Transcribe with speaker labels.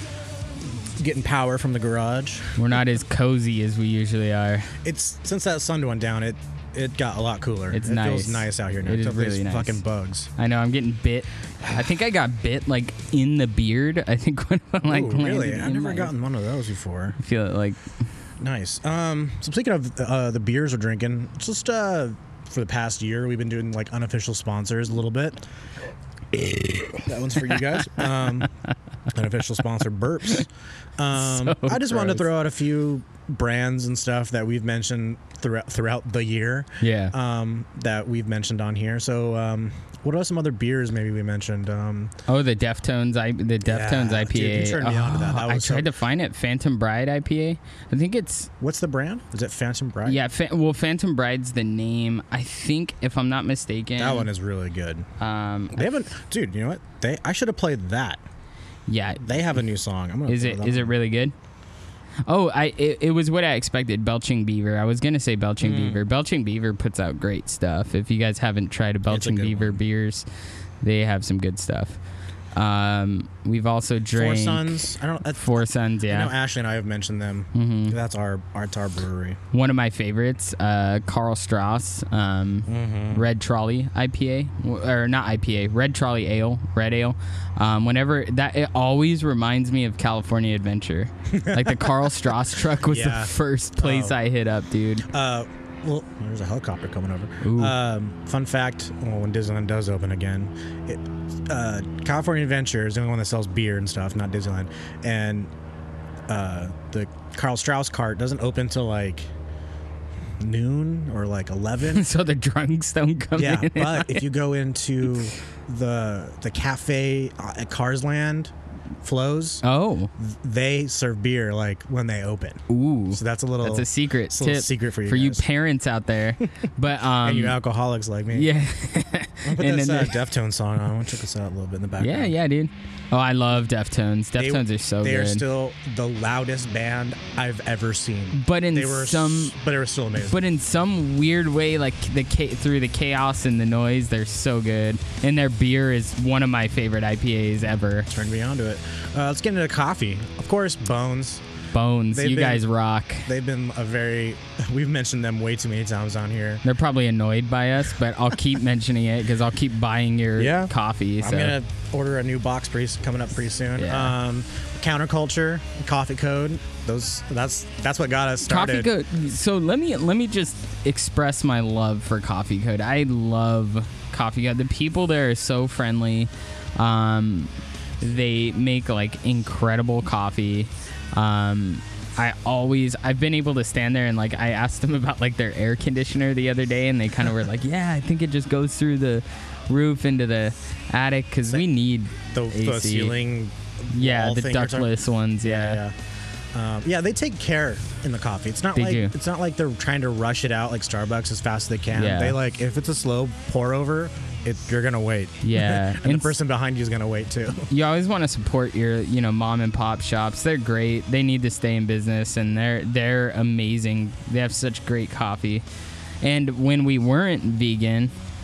Speaker 1: Getting power from the garage.
Speaker 2: We're not as cozy as we usually are.
Speaker 1: It's since that sun went down. It it got a lot cooler.
Speaker 2: It's
Speaker 1: it feels
Speaker 2: nice.
Speaker 1: nice out here now.
Speaker 2: It is
Speaker 1: except for these
Speaker 2: really nice.
Speaker 1: Fucking bugs.
Speaker 2: I know I'm getting bit. I think I got bit like in the beard. I think when I like
Speaker 1: Ooh,
Speaker 2: landed
Speaker 1: really? I've
Speaker 2: in
Speaker 1: never
Speaker 2: my-
Speaker 1: gotten one of those before.
Speaker 2: I feel it like
Speaker 1: Nice. Um, so speaking of uh, the beers we're drinking, it's just uh, for the past year we've been doing like unofficial sponsors a little bit. that one's for you guys. Um, unofficial sponsor burps. Um,
Speaker 2: So
Speaker 1: I just wanted to
Speaker 2: gross.
Speaker 1: throw out a few brands and stuff that we've mentioned throughout throughout the year.
Speaker 2: yeah.
Speaker 1: Um, that we've mentioned on here. So, um, what are some other beers maybe we mentioned? Um,
Speaker 2: oh, the Deftones, I, the Deftones
Speaker 1: Yeah,
Speaker 2: IPA.
Speaker 1: dude, you turned me on to that. That
Speaker 2: Oh, I
Speaker 1: was so-
Speaker 2: tried to find it. Phantom Bride IPA. I think it's
Speaker 1: what's the brand? Is it Phantom Bride?
Speaker 2: yeah. Fa- well, Phantom Bride's the name. I think if I'm not mistaken.
Speaker 1: That one is really good.
Speaker 2: Um.
Speaker 1: They haven't, dude. You know what? They I should have played that.
Speaker 2: Yeah.
Speaker 1: They have a new song. I'm gonna
Speaker 2: Is
Speaker 1: play
Speaker 2: it
Speaker 1: that
Speaker 2: is it
Speaker 1: one.
Speaker 2: really good? Oh, I it, it was what I expected. Belching Beaver. I was gonna say Belching
Speaker 1: Hmm.
Speaker 2: Beaver. Belching Beaver puts out great stuff. If you guys haven't tried a Belching
Speaker 1: good
Speaker 2: Beaver
Speaker 1: one.
Speaker 2: beers, they have some good stuff. Um, we've also
Speaker 1: Four
Speaker 2: drank
Speaker 1: Sons? I don't. That's,
Speaker 2: Four Sons,
Speaker 1: I
Speaker 2: yeah, Mm-hmm.
Speaker 1: know Ashley and I have mentioned them. That's our our tar brewery.
Speaker 2: one of my favorites. Uh, Carl Strauss, um,
Speaker 1: Mm-hmm.
Speaker 2: Red Trolley IPA, w- or not IPA, Red Trolley Ale, Red Ale. Um, whenever that, it always reminds me of California Adventure. like the Carl Strauss truck was
Speaker 1: Yeah.
Speaker 2: the first place
Speaker 1: Oh.
Speaker 2: I hit up, dude.
Speaker 1: Uh, well, there's a helicopter coming
Speaker 2: Ooh.
Speaker 1: over. Um, fun fact: well, when Disneyland does open again, it, uh, California Adventure is the only one that sells beer and stuff, not Disneyland. And uh, the Carl Strauss cart doesn't open till like noon or like eleven.
Speaker 2: so the drunks don't come
Speaker 1: yeah,
Speaker 2: in.
Speaker 1: but if you go into the the cafe uh, at Cars Land, flows
Speaker 2: oh,
Speaker 1: they serve beer like when they open.
Speaker 2: ooh,
Speaker 1: So that's a little
Speaker 2: that's a secret
Speaker 1: it's a little
Speaker 2: tip
Speaker 1: secret for you
Speaker 2: for you
Speaker 1: guys.
Speaker 2: parents out there. But um,
Speaker 1: and you alcoholics like me.
Speaker 2: yeah,
Speaker 1: Put
Speaker 2: and
Speaker 1: this
Speaker 2: then
Speaker 1: uh,
Speaker 2: the-
Speaker 1: Deftone song on. I want to check this out a little bit in the background.
Speaker 2: yeah, yeah, dude. Oh, I love Deftones.
Speaker 1: They-
Speaker 2: Deftones are so
Speaker 1: They
Speaker 2: good.
Speaker 1: are still the loudest band I've ever seen.
Speaker 2: but in
Speaker 1: They were
Speaker 2: some,
Speaker 1: some, but they were still amazing.
Speaker 2: but in some weird way, like the cha- through the chaos and the noise, they're so good. And their beer is one of my favorite IPAs ever.
Speaker 1: Turned me onto it. Uh, let's get into coffee. Of course, Bones.
Speaker 2: Bones,
Speaker 1: They've
Speaker 2: you
Speaker 1: been-
Speaker 2: guys rock.
Speaker 1: They've been a very. We've mentioned them way too many times on here.
Speaker 2: They're probably annoyed by us, but I'll keep mentioning it because I'll keep buying your
Speaker 1: Yeah.
Speaker 2: coffee. So
Speaker 1: I'm gonna order a new box pretty s- coming up pretty soon.
Speaker 2: Yeah.
Speaker 1: Um, counterculture, coffee code. Those that's that's what got us
Speaker 2: coffee
Speaker 1: started.
Speaker 2: code. So let me let me just express my love for coffee code. I love coffee code. The people there are so friendly. Um, they make like incredible coffee. Um, I always I've been able to stand there and like I asked them about like their air conditioner the other day and they kind of were like, yeah, I think it just goes through the roof into the attic because we need
Speaker 1: The, the
Speaker 2: AC.
Speaker 1: ceiling.
Speaker 2: Yeah,
Speaker 1: wall
Speaker 2: the
Speaker 1: thing you're talking-
Speaker 2: ductless ones. Yeah.
Speaker 1: Yeah. Um, yeah, they take care in the coffee. It's not
Speaker 2: They
Speaker 1: like
Speaker 2: do.
Speaker 1: it's not like they're trying to rush it out like Starbucks as fast as they can.
Speaker 2: Yeah.
Speaker 1: They like if it's a slow pour over, it, you're gonna wait.
Speaker 2: Yeah.
Speaker 1: and the
Speaker 2: And-
Speaker 1: person behind you is gonna wait too.
Speaker 2: You always want to support your, you know, mom and pop shops. They're great. They need to stay in business, and they're they're amazing. They have such great coffee. And when we weren't vegan,